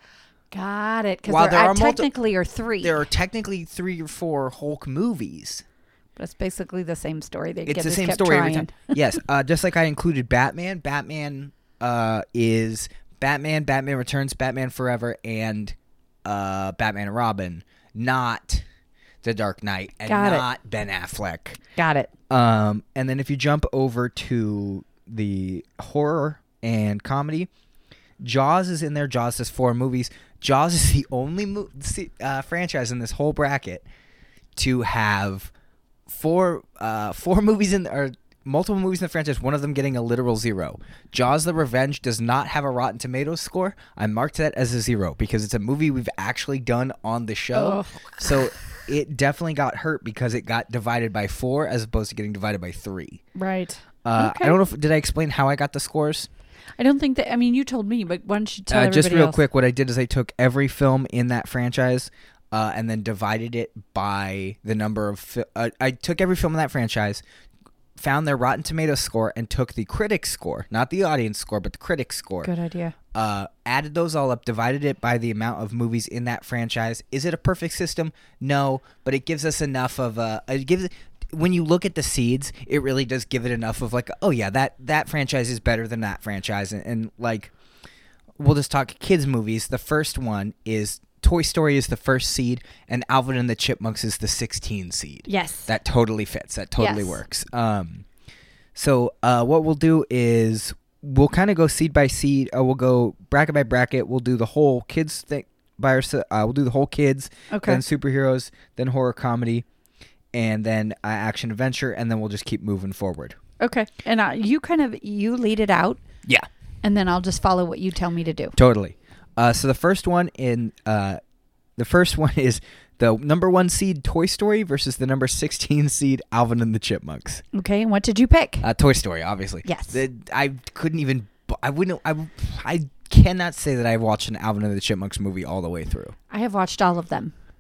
Got it. Because While there, there are are multi- technically are three. There are technically three or four Hulk movies. but it's basically the same story. They it's get- the just same kept story every trying. time. yes, uh, just like I included Batman. Batman uh, is Batman, Batman Returns, Batman Forever, and uh, Batman and Robin, not the Dark Knight, and Got it. not Ben Affleck. Got it. Um, and then if you jump over to the horror and comedy, Jaws is in there. Jaws has four movies. Jaws is the only mo- se- uh, franchise in this whole bracket to have four uh, four movies in or multiple movies in the franchise. One of them getting a literal zero. Jaws: The Revenge does not have a Rotten Tomatoes score. I marked that as a zero because it's a movie we've actually done on the show. Oh. So it definitely got hurt because it got divided by four as opposed to getting divided by three. Right. Uh, Okay. I don't know if did I explain how I got the scores. I don't think that. I mean, you told me, but why don't you tell Uh, everybody just real else? quick, what I did is I took every film in that franchise uh, and then divided it by the number of. Fi- uh, I took every film in that franchise, found their Rotten Tomatoes score, and took the critic score, not the audience score, but the critic score. Good idea. Uh, added those all up, divided it by the amount of movies in that franchise. Is it a perfect system? No, but it gives us enough of a. It gives when you look at the seeds, it really does give it enough of like, oh yeah, that that franchise is better than that franchise, and, and like we'll just talk kids movies. The first one is Toy Story is the first seed, and Alvin and the Chipmunks is the 16 seed. Yes. That totally fits. That totally Yes. works. Um, so uh, what we'll do is we'll kind of go seed by seed. Uh, we'll go bracket by bracket. We'll do the whole kids thing by ourselves. Uh, we'll do the whole kids, Okay. then superheroes, then horror comedy, and then uh, action adventure, and then we'll just keep moving forward. okay. And uh, you kind of you lead it out, Yeah. and then I'll just follow what you tell me to do. Totally. Uh, so the first one in uh, the first one is the number one seed Toy Story versus the number 16 seed Alvin and the Chipmunks. Okay, and what did you pick? Uh, Toy Story, obviously. Yes. The, I couldn't even. b- I wouldn't. I, I cannot say that I watched an Alvin and the Chipmunks movie all the way through. I have watched all of them.